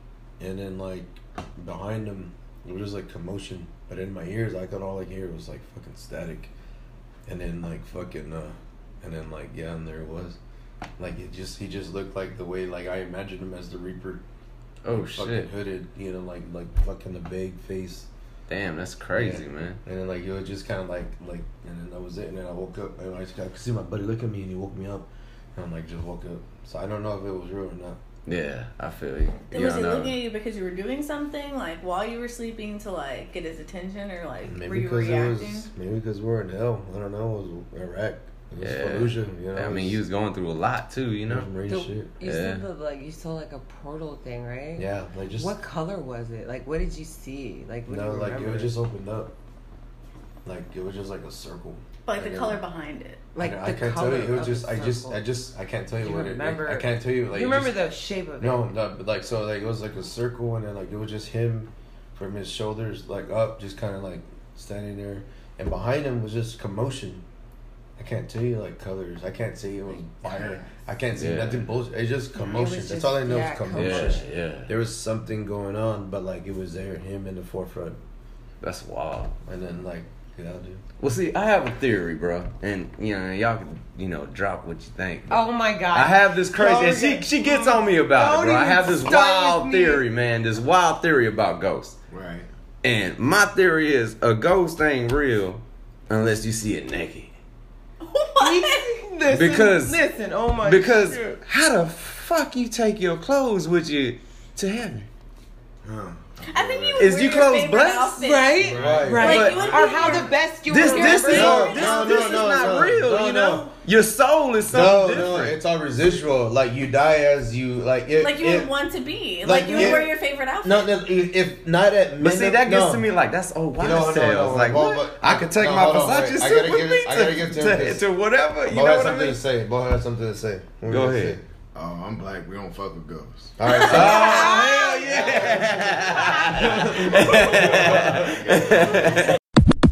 and then like behind him it was like commotion. But in my ears, I could all like hear was like fucking static, and then like fucking uh, and then like yeah, and there it was. Like it just he just looked like the way like I imagined him as the reaper. Oh fucking shit. hooded, you know, like like fucking the big face. Damn, that's crazy, Yeah. man. And then like it was just kind of like like, and then that was it. And then I woke up and I, just, I could see my buddy look at me and he woke me up, and I'm like just woke up. So I don't know if it was real or not. Yeah, I feel you. And Yeah, was I he know. looking at you because you were doing something, like while you were sleeping, to like get his attention, or like were Maybe you because it reacting? was maybe because we're in hell. I don't know. It was Iraq. It was Yeah. Fallujah. You know. I it mean, was- you was going through a lot too, you it was know. Marine The- shit. You Yeah. said the, like you saw like a portal thing, right? Yeah, like just What color was it? Like, what did you see? Like, what do no, you like it remember? was just opened up. Like it was just like a circle. Like the Like, color uh, behind it. Like I, I the can't color tell you. It was of the just I just I circle. just I can't tell you, You what remember- it. Like, I can't tell you. Like you it remember just- the shape of it? No, no, but like so, like it was like a circle, and then like it was just him from his shoulders like up, just kind of like standing there, and behind him was just commotion. I can't tell you like colors. I can't say it was fire. I can't see Yeah. nothing bullshit. It's just commotion. just- That's all I know yeah, is commotion. Yeah, commotion. yeah. There was something going on, but like it was there, him in the forefront, That's wild. and then like yeah, dude. Well, see, I have a theory, bro, and you know, y'all can you know drop what you think. Oh my god. I have this crazy, and she Don't- she gets on me about don't it, bro. I even have this start wild with me. theory, man. This wild theory about ghosts. Right. And my theory is a ghost ain't real unless you see it naked. What? listen, Because- listen, oh my Because shit. how the fuck you take your clothes with you to heaven? Huh. I think you would Is wear you your clothes favorite blessed? outfit. Right? Right. Right. Like, you would Or be how here. the best you This were. this is remembered. No, this, no, this is no, not no, real, no, you no. know. Your soul is No, something no, different. it's all residual. Like you die as you like it. Like you it, would want to be. like, Like, you would yeah. wear your favorite outfit. No, no, if if not at but see, minim- that gets no. to me like that's old wives' know, no, tales. no, like, Bo- what? but- I could take no, my hold on, Versace wait. I suit gotta with give me it- I to, gotta give to, Tim to, this. whatever. You Bo know has what I something mean? to say. Bo has something to say. What Go do you ahead. say? Oh, I'm black. We don't fuck with ghosts. All right. So, Oh hell yeah!